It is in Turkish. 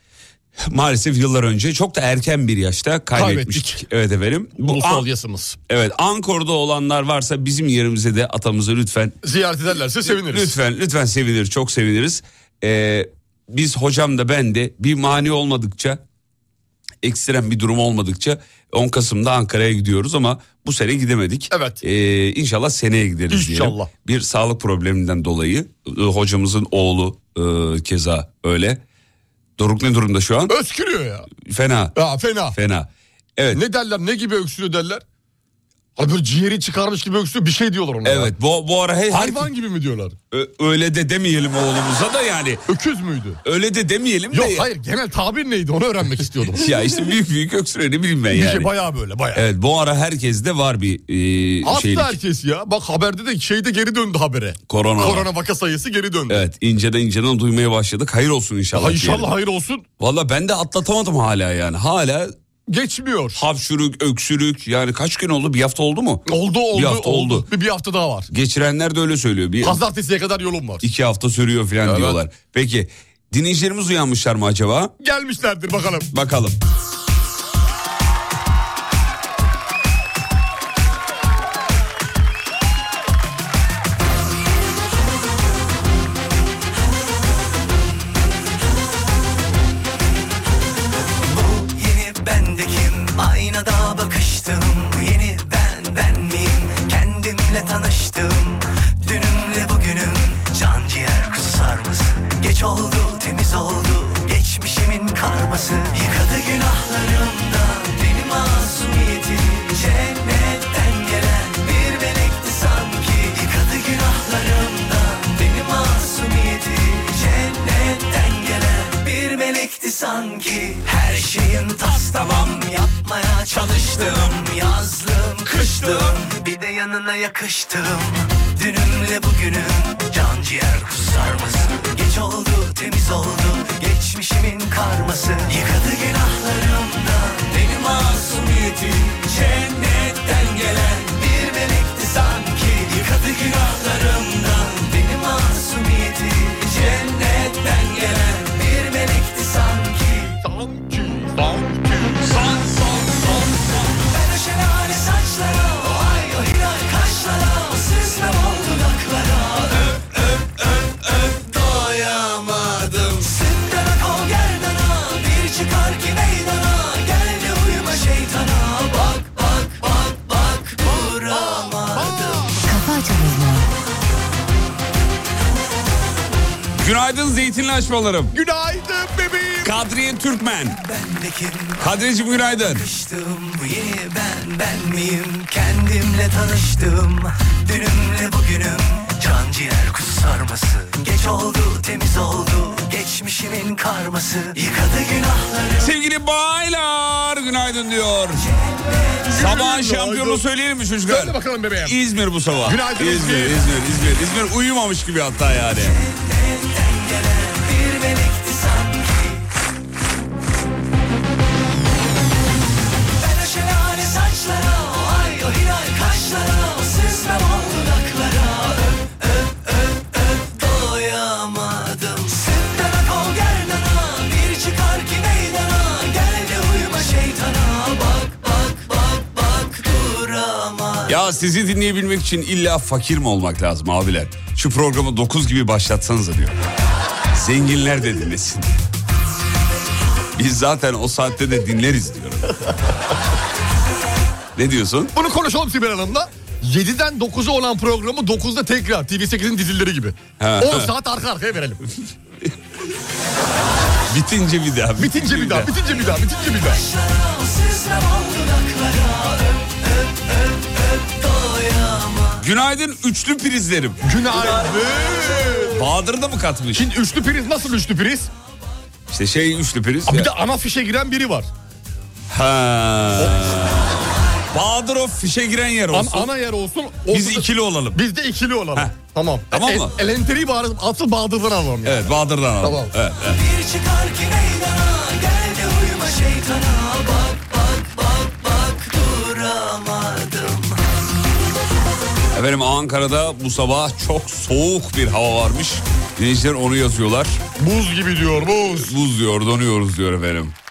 maalesef yıllar önce çok da erken bir yaşta kaybetmiştik. Kaybettik. Evet efendim. Bu Ulusal An- yasımız. evet Ankara'da olanlar varsa bizim yerimize de atamızı lütfen Ziyaret ederlerse seviniriz. Lütfen lütfen sevinir çok seviniriz. Ee, biz hocam da ben de bir mani olmadıkça ekstrem bir durum olmadıkça 10 Kasım'da Ankara'ya gidiyoruz ama bu sene gidemedik. Evet. Ee, inşallah seneye gideriz diyelim. İnşallah. Bir sağlık probleminden dolayı e, hocamızın oğlu e, keza öyle. Doruk ne durumda şu an? Öskürüyor ya. Fena Ya fena. fena. Evet. Ne derler ne gibi öksürüyor derler. Hani böyle ciğeri çıkarmış gibi öksürüyor bir şey diyorlar ona. ya. Evet bu, bu ara her, Hayvan gibi mi diyorlar? Ö- öyle de demeyelim oğlumuza da yani. Öküz müydü? Öyle de demeyelim Yok de. hayır genel tabir neydi onu öğrenmek istiyordum. ya işte büyük büyük öksürüyor ne bileyim ben Bir yani. şey bayağı böyle bayağı. Evet bu ara herkeste var bir e, Hasta şeylik. herkes ya. Bak haberde de şeyde geri döndü habere. Korona. Korona vaka sayısı geri döndü. Evet inceden inceden duymaya başladık. Hayır olsun inşallah. Ha, inşallah diyelim. hayır olsun. Valla ben de atlatamadım hala yani. Hala Geçmiyor. hapşuruk, öksürük yani kaç gün oldu? Bir hafta oldu mu? Oldu oldu Bir hafta oldu. oldu. Bir, bir hafta daha var. Geçirenler de öyle söylüyor. Bir Pazartesiye kadar yolum var. iki hafta sürüyor falan Evet. diyorlar. Peki dinleyicilerimiz uyanmışlar mı acaba? Gelmişlerdir bakalım. Bakalım. Bu yeni bendekim Aynada bakıştım Bu yeni ben ben miyim Kendimle tanıştım Dünümle bugünüm Can ciğer kusar mısın Geç oldu temiz oldu Geçmişimin karması Yıkadı günahlarımdan Benim masumiyetim Cennetten gelen bir melekti sanki Yıkadı günahlarımdan Benim masumiyetim Cennetten gelen bir melekti sanki Her şeyin tas tamam Yapmaya çalıştım Yazlım kıştım Bir de yanına yakıştım Dünümle bugünüm Can ciğer kusar mısın? Geç oldu temiz oldu Geçmişimin karması Yıkadı günahlarımdan Benim masumiyetim Cennetten gelen bir melekti sanki Yıkadı günahlarımdan Benim masumiyeti Cennetten gelen bir melekti sanki Sanki, sanki, sanki. Ben o şelale Hani saçlara O ay o hilal kaşlara O süzme bol dudaklara Öp öp öp öp doyamadım Sütten akol gerdana Bir çıkar ki meydana Gel de uyuma şeytana Bak bak bak bak vuramadım Kafa Açan Uzman Günaydın zeytinli açmalarım. Günaydın bebeğim. Kadriye Türkmen. Ben de kim Kadriyeciğim günaydın. Tanıştım bu yeni ben ben miyim Kendimle tanıştım Dünümle bugünüm Can ciğer kusarması Geç oldu temiz oldu Geçmişimin karması Yıkadı günahları Sevgili baylar günaydın diyor. Sabah şampiyonu söyleyelim mi çocuklar? Söyle bakalım bebeğim. İzmir bu sabah. Günaydın İzmir, İzmir. İzmir, İzmir, İzmir. uyumamış gibi hatta yani. Bir melekti sanki Ben o şelale saçlara O ay o hilal kaşlara O süzme bol dudaklara Öp öp öp öp doyamadım Sütten akol gerdana Bir çıkar ki meydana Gel de uyuma şeytana Bak bak bak bak duramadım Ya sizi dinleyebilmek için illa fakir mi olmak lazım abiler? Şu programı 9 gibi başlatsanız diyor. Zenginler de dinlesin. Biz zaten o saatte de dinleriz diyorum. ne diyorsun? Bunu konuşalım Sibel Hanım'la. 7'den 9'a olan programı 9'da tekrar TV8'in dizileri gibi. Ha, 10 ha. saat arka arkaya verelim. Bitince bir daha. Bitince bir daha, bitince bir daha, bitince bir daha. Günaydın üçlü prizlerim. Günaydın. Bahadır'ı da mı katmış? Şimdi üçlü priz nasıl üçlü priz? İşte şey üçlü priz. Ha, ya. bir de ana fişe giren biri var. Ha. Bahadır o fişe giren yer An- olsun. ana yer olsun. Biz ortada- ikili olalım. Biz de ikili olalım. Heh. Tamam. E, Tamam mı? El, enteriyi bari asıl Bahadır'dan alalım. ya. Evet Bahadır'dan alalım. Tamam. Evet, evet. Bir çıkar ki meydana Gel de uyuma şeytana Bak bak bak bak duramadım Efendim Ankara'da bu sabah çok soğuk bir hava varmış. Dinleyiciler onu yazıyorlar. Buz gibi diyor buz. Buz diyor, donuyoruz diyor efendim.